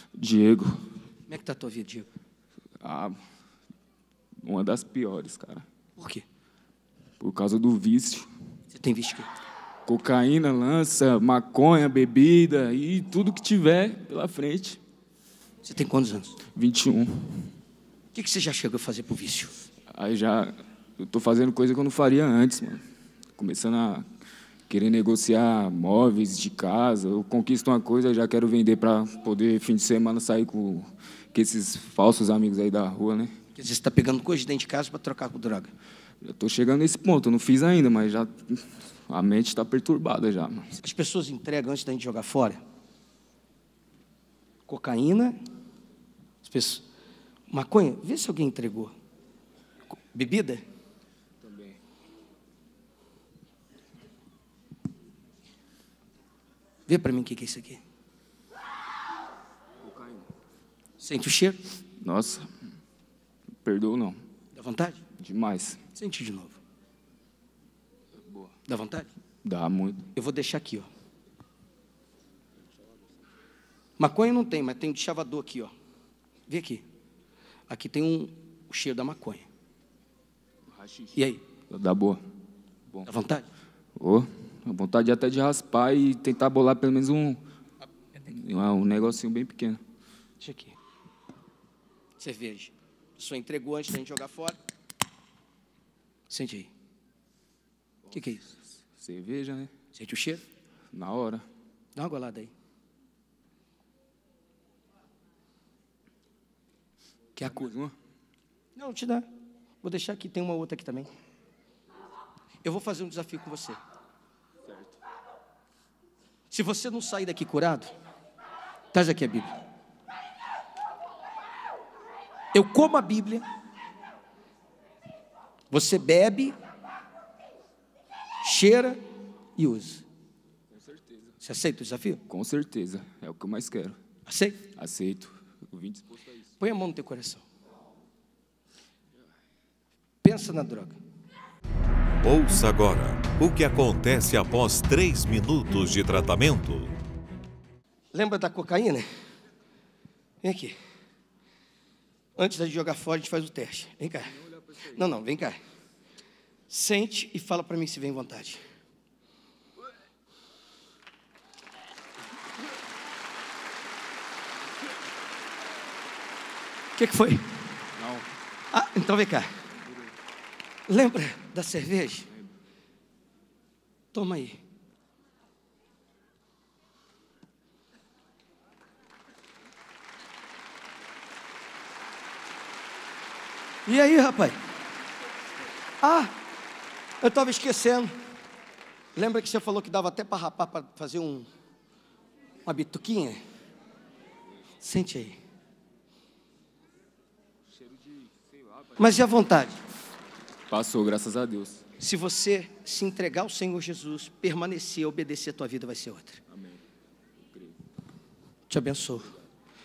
Diego. Como é que tá a tua vida, Diego? Ah, uma das piores, cara. Por quê? Por causa do vício. Você tem visto que Cocaína, lança, maconha, bebida e tudo que tiver pela frente. Você tem quantos anos? 21. O que, que você já chegou a fazer pro vício? Aí já eu tô fazendo coisa que eu não faria antes, mano. Começando a querer negociar móveis de casa. Eu conquisto uma coisa, já quero vender para poder fim de semana sair com, com esses falsos amigos aí da rua, né? Quer dizer, você está pegando coisa de dentro de casa para trocar com droga. Eu tô chegando nesse ponto, eu não fiz ainda, mas já a mente está perturbada já, mano. As pessoas entregam antes da gente jogar fora. Cocaína. As pessoas... Maconha, vê se alguém entregou. Bebida? Vê para mim o que que é isso aqui. Sente o cheiro? Nossa, perdoa não. Dá vontade? Demais. Sente de novo. Dá vontade? Dá muito. Eu vou deixar aqui, ó. Maconha não tem, mas tem um de chavador aqui, ó. Vê aqui. Aqui tem um, o cheiro da maconha. E aí? Dá boa. Dá vontade? Ô, a vontade até de raspar e tentar bolar pelo menos um, um negocinho bem pequeno. Deixa aqui. Cerveja. A pessoa entregou antes da gente jogar fora. Sente aí. O que, que é isso? Cerveja, né? Sente o cheiro? Na hora. Dá uma golada aí. Quer a? Uma? Não, não te dá. Vou deixar aqui, tem uma outra aqui também. Eu vou fazer um desafio com você. Se você não sair daqui curado, traz aqui a Bíblia. Eu como a Bíblia, você bebe, cheira e usa. Com certeza. Você aceita o desafio? Com certeza. É o que eu mais quero. Aceita? Aceito. Eu vim disposto a isso. Põe a mão no teu coração. Pensa na droga. Ouça agora o que acontece após três minutos de tratamento. Lembra da cocaína? Vem aqui. Antes de jogar fora, a gente faz o teste. Vem cá. Não, não, vem cá. Sente e fala para mim se vem vontade. O que, que foi? Não. Ah, então vem cá. Lembra da cerveja? Toma aí. E aí, rapaz? Ah, eu estava esquecendo. Lembra que você falou que dava até para rapar para fazer um, uma bituquinha? Sente aí. Mas e a vontade? Passou, graças a Deus. Se você se entregar ao Senhor Jesus, permanecer, obedecer, a tua vida vai ser outra. Amém. Te abençoo.